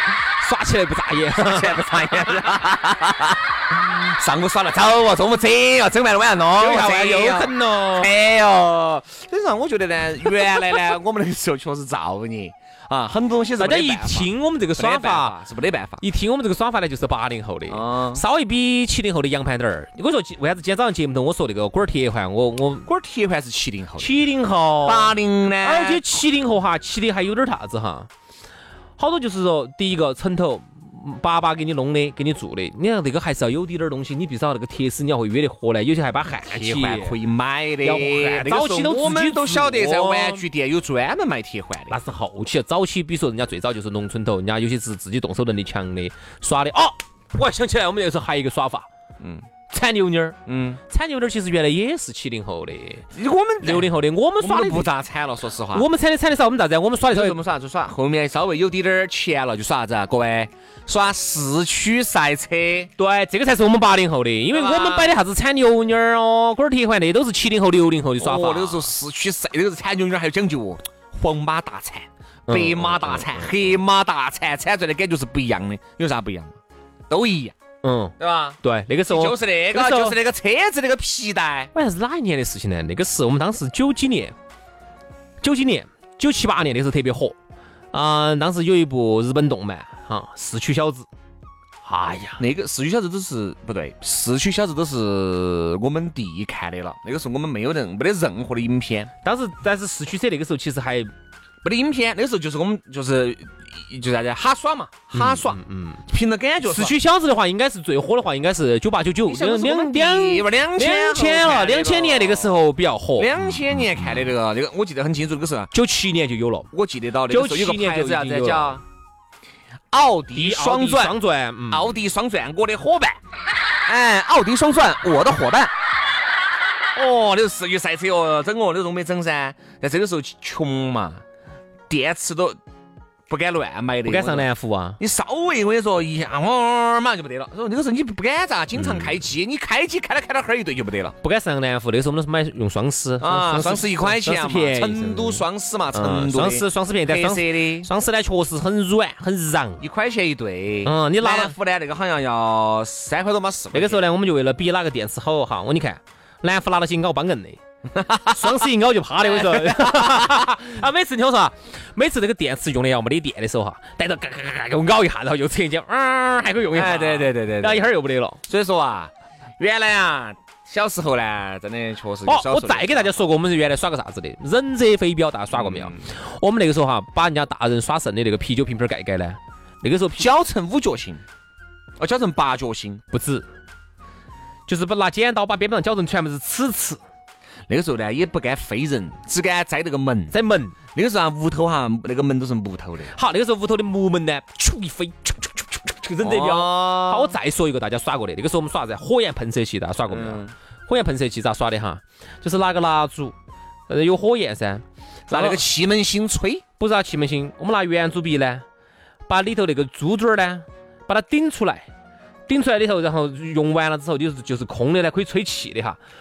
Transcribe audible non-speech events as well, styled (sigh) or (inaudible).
耍起来不眨眼。 (laughs) 现在不眨眼。上午耍了走哦，中午整哦，整完了晚上弄哦，又狠咯！哎呦，所以说我觉得呢，原来呢，我们那个时候确实造孽啊，很多东西是大没家得一办法听我们这个耍没得办法哦法，是没得办法。一听我们这个耍法呢，就是八零后的，啊稍微比七零后的洋盘点儿。我说为啥子今天早上节目头我说那个滚儿铁环，我我我铁环是七零后的，七零后八零呢，而且七零后哈，七零还有点啥子哈，好多就是说，第一个城头嗯爸爸给你弄的，给你做的，你看这个还是要有滴点儿东西，你必须要那个铁丝你要会约得合来，有些还把焊起铁。环可以买的要焊，那个早时候期都我我们们做都晓得，在玩具店有专门卖铁环那的。是后期，早期比如说人家最早就是农村头，人家有些是自己动手能力强的，耍的哦。我还想起来，我们那个时候还有一个耍法，嗯铲牛妮儿。嗯，铲牛妮儿其实原来也是七零后的、我们六零后的，我们哎我耍们的都不咋惨了，说实话。我们铲的铲的啥？我们咋子？我们耍的就稍是微我们耍就耍，哎后面稍微有滴点儿钱了就耍啥子啊？各位耍四驱赛车，对，这个才是我们八零后的，因为我们摆的啥子铲牛妮儿哦、滚儿铁环，那都是七零后、六零后的耍法。哦，那个时候四驱赛那个是铲牛牛还有讲究哦，黄马大铲、白马大铲、黑马大铲，铲出来的感觉是不一样的，有啥不一样吗？都一样，嗯，对吧？对，那个时候就是那那个，时候就是那个车子那个皮带，好像是哪一年的事情呢？那个是我们当时九几年，九几年、九七八年那时候特别火。啊、当时有一部日本动漫哈，《四驱小子》。哎呀，那个四驱小子都是不对，四驱小子都是我们第一看的了。那个时候我们没有任没得任何的影片，当时但是四驱车那个时候其实还没得影片。那个时候就是我们就是就啥子哈耍嘛，哈耍，嗯，凭着感觉四耍。驱小子的话，应该是最火的话，应该是九八九九你想两是我两们第一两吧两两千千了，两千年那个时，候比较火，两千年看的那嗯个那个，我记得很清楚，那个时候九七年就有了。我记得到那个时候有97个年牌就已子啥经子有叫了奥迪双钻，双钻，嗯，奥迪双钻，我的伙伴，哎，奥迪双钻，我的伙伴。哦，那是四驱赛车哦，整哦，那种没整噻。但这个时候穷嘛，电池都不敢乱买的，不敢上。南孚啊。你稍微我跟你说一下，哦，马上就没得了。说那个时候你不敢咋，经常开嗯机，你开机开了开到哈儿一对就没得了不敢上南孚，那时候我们都是买用双十啊。双十一块钱双嘛十便，宜成都双十嘛，成嗯都的双十双十便宜，但黑双色的，嗯双十呢确实很软很瓤。一块钱一对。嗯你拿了南孚呢，那个好像要三块多嘛，四块钱。那个时候呢，我们就为了比哪个电池好哈，我你看南孚拿了些咬帮硬的。双十一咬就趴的，我跟你说， (laughs) 啊，每次你听我说啊，每次这个电池用的要没得电的时候哈，逮到嘎嘎嘎嘎给我咬一下，然后又扯一截，嗯，还可以用一下，哎哎对对对对对然后一会儿又不得了，所以说啊，原来啊，小时候呢，真的确实有哦少，数我人再给大家说个，我们原来耍个啥子的？忍者飞镖，大家耍过没嗯有？我们那个时候哈，把人家大人耍剩的那个啤酒瓶瓶盖盖呢，那个时候啤绞成五角星，哦，绞成八角星。不止，就是把拿剪刀把边边上绞成全部是齿刺，那个时候呢，也不敢飞人，只敢摘那个门。在门。那个时候啊，屋头哈，那个门都是木头的。好，那个时候屋头的木门呢，咻一飞，咻咻咻咻咻，忍者镖。哦嗯好，我再说一个大家耍过的，那个时候我们耍啥子？火焰喷射器，大家耍过没有？火焰喷射器咋耍的哈？就是拿个蜡烛，呃，有火焰噻，拿那然个后气门芯吹，不是拿气门芯，我们拿圆珠笔呢，把里头那个珠珠儿呢，把它顶出来，顶出来里头，然后用完了之后就是就是空的呢，可以吹气的哈。